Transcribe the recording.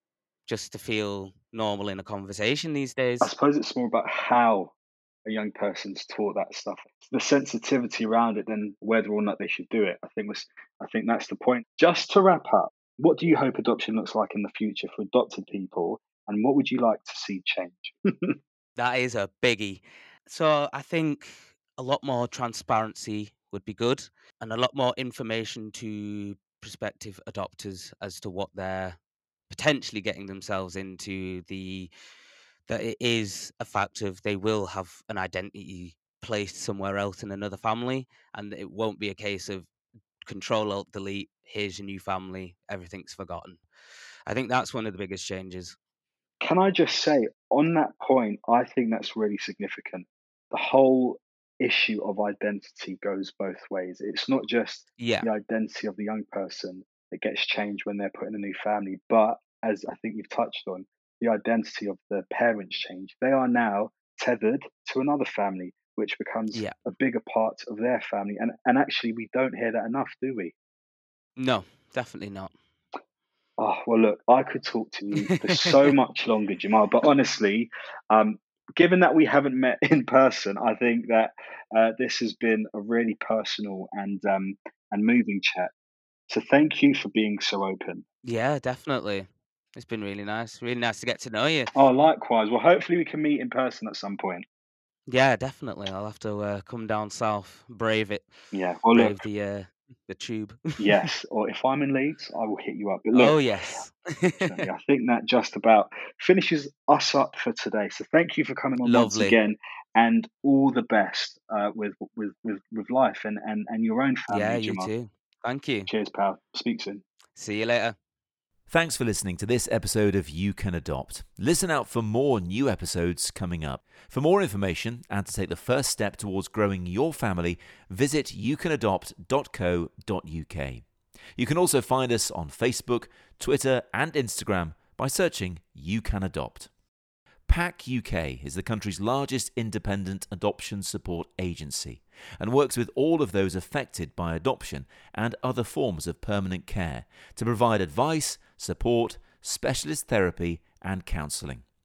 just to feel normal in a conversation these days. I suppose it's more about how a young person's taught that stuff, the sensitivity around it, than whether or not they should do it. I think was, I think that's the point. Just to wrap up, what do you hope adoption looks like in the future for adopted people, and what would you like to see change? that is a biggie. So I think a lot more transparency would be good, and a lot more information to prospective adopters as to what they're potentially getting themselves into. The that it is a fact of they will have an identity placed somewhere else in another family, and it won't be a case of control alt delete. Here's your new family. Everything's forgotten. I think that's one of the biggest changes. Can I just say, on that point, I think that's really significant. The whole issue of identity goes both ways. It's not just Yeah, the identity of the young person that gets changed when they're put in a new family, but as I think you've touched on, the identity of the parents change. They are now tethered to another family, which becomes yeah. a bigger part of their family. And and actually, we don't hear that enough, do we? No, definitely not. Oh well, look, I could talk to you for so much longer, Jamal. But honestly, um, given that we haven't met in person, I think that uh, this has been a really personal and um, and moving chat. So thank you for being so open. Yeah, definitely. It's been really nice. Really nice to get to know you. Oh, likewise. Well, hopefully we can meet in person at some point. Yeah, definitely. I'll have to uh, come down south, brave it, Yeah. Well, look, brave the uh, the tube. yes. Or if I'm in Leeds, I will hit you up. Look, oh yes. I think that just about finishes us up for today. So thank you for coming on once Lovely. again, and all the best uh, with with with with life and and and your own family. yeah, you Jamal. too. Thank you. Cheers, pal. Speak soon. See you later. Thanks for listening to this episode of You Can Adopt. Listen out for more new episodes coming up. For more information and to take the first step towards growing your family, visit youcanadopt.co.uk. You can also find us on Facebook, Twitter, and Instagram by searching You Can Adopt. PAC UK is the country's largest independent adoption support agency and works with all of those affected by adoption and other forms of permanent care to provide advice, support, specialist therapy, and counselling.